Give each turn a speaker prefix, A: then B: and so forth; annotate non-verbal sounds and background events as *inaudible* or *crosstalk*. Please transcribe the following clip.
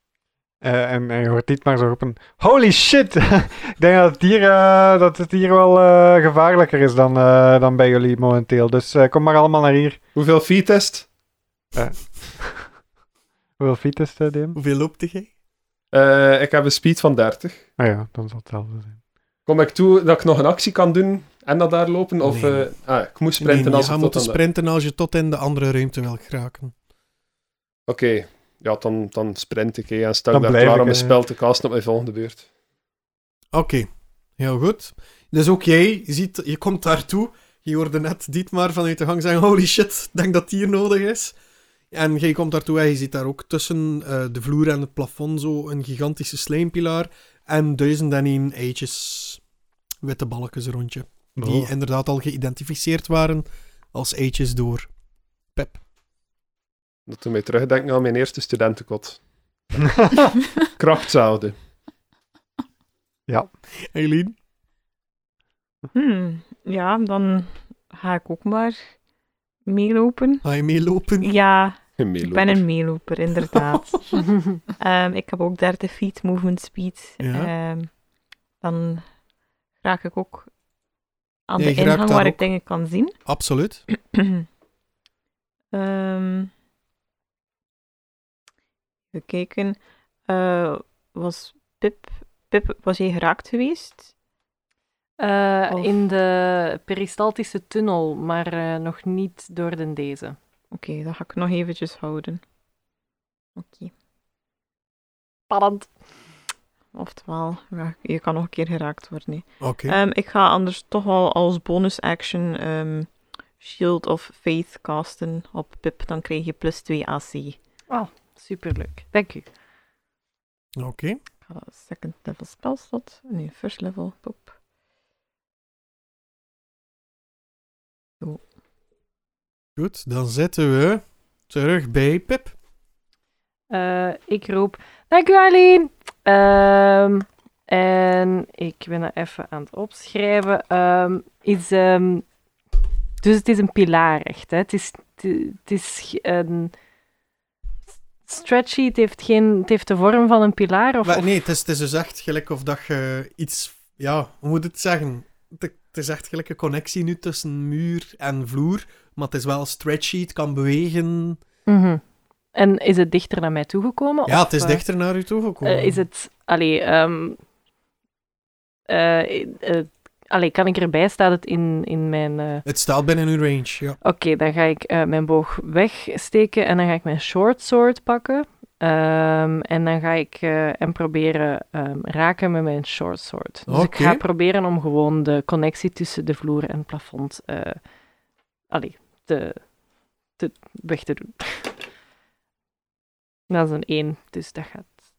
A: Eh, en, en je hoort Dietmar zo roepen. Holy shit! *laughs* ik denk dat het hier, eh, dat het hier wel eh, gevaarlijker is dan, eh, dan bij jullie momenteel. Dus eh, kom maar allemaal naar hier.
B: Hoeveel feet is het?
A: Hoeveel fiets is het, Dim?
C: Hoeveel loopt jij?
B: Eh, ik heb een speed van 30.
A: Nou ja, dan zal het hetzelfde zijn.
B: Kom ik toe dat ik nog een actie kan doen en dat daar lopen? Of
C: Nee.
B: eh, ah, ik moest sprinten
C: nee,
B: als
C: je
B: ik tot
C: gaat moeten
B: aan de- Oké,
C: sprinten als je tot in de andere ruimte wil geraken.
B: ja, dan, dan sprint ik hè, en sta ik
A: Dan
B: daar
A: blijf
B: klaar
A: ik,
B: om een
A: eh.
B: spel te casten op mijn volgende beurt.
C: Oké, heel goed. Dus ook jij ziet, je komt daartoe. Je hoorde net Dietmar vanuit de gang zeggen: Holy shit, ik denk dat die hier nodig is. En jij komt daartoe en je ziet daar ook tussen eh, de vloer en het plafond zo een gigantische slijmpilaar. En duizend en één eitjes, witte balkjes rondje. Die
A: Oh.
C: inderdaad al geïdentificeerd waren als eitjes door Pep.
B: Dat doet mij terugdenken aan mijn eerste studentenkot. Krachtzouden.
C: Eileen?
D: Hmm, ja, dan ga ik ook maar meelopen.
C: Ga je meelopen?
D: Ja,
B: *laughs* Een
D: ik
B: meeloper.
D: ben
B: *laughs*
D: een meeloper,
C: *laughs*
D: inderdaad.
C: dus-
E: *laughs*
D: Ehm, ik heb ook 30 feet movement speed.
C: Ja.
D: Ehm, dan raak ik ook aan
C: Ja,
D: de
C: je raakt
D: ingang
C: daar
D: waar ik
C: ook.
D: dingen kan zien. *clears throat*
C: Absoluut.
D: Ehm even kijken. Eh, was Pip, Pip, was jij geraakt geweest?
E: Eh,
D: Of-
E: In de peristaltische tunnel, maar eh, nog niet door de deze.
D: Oké, dat ga ik nog eventjes houden. Oké.
E: Spannend.
D: Oftewel, ja, je kan nog een keer geraakt worden. hè.
C: Oké.
D: Ehm, ik ga anders toch wel als bonus action ehm, Shield of Faith casten op Pip. Dan krijg je plus 2 AC. Ik
E: Superleuk. Dank u.
C: Oké.
D: ga dat second level spelslot. Nee, first level. Pop.
C: Goed, dan zitten we terug bij Pip.
E: Eh, ik roep, dank u Aileen. Ehm, en ik ben dat even aan het opschrijven. Ehm, is, ehm, dus het is een pilaar echt. Hè? Het is, het is ge- een stretchy, het heeft, geen, het heeft de vorm van een pilaar. Of,
C: Maar
E: of-
C: nee, het is, het is dus echt gelijk of dat je iets... Ja, hoe moet ik het zeggen? Het, het is echt gelijk een connectie nu tussen muur en vloer. Maar het is wel stretchy, het kan bewegen.
E: Mhm. En is het dichter naar mij toegekomen?
C: Ja,
E: of,
C: het is
E: eh,
C: dichter naar u toegekomen.
E: Eh, is het, allee, ehm, eh, eh, Allee, kan ik erbij? Staat het in, in mijn... eh,
C: Het staat binnen uw range, ja.
E: Oké, dan ga ik eh, mijn boog wegsteken en dan ga ik mijn short sword pakken. Ehm, en dan ga ik eh, en proberen ehm, raken met mijn short sword. Dus ik
C: Oké.
E: ga proberen om gewoon de connectie tussen de vloer en het plafond eh allee, te, te, weg te doen. *laughs* Dat is een 1, dus dat gaat.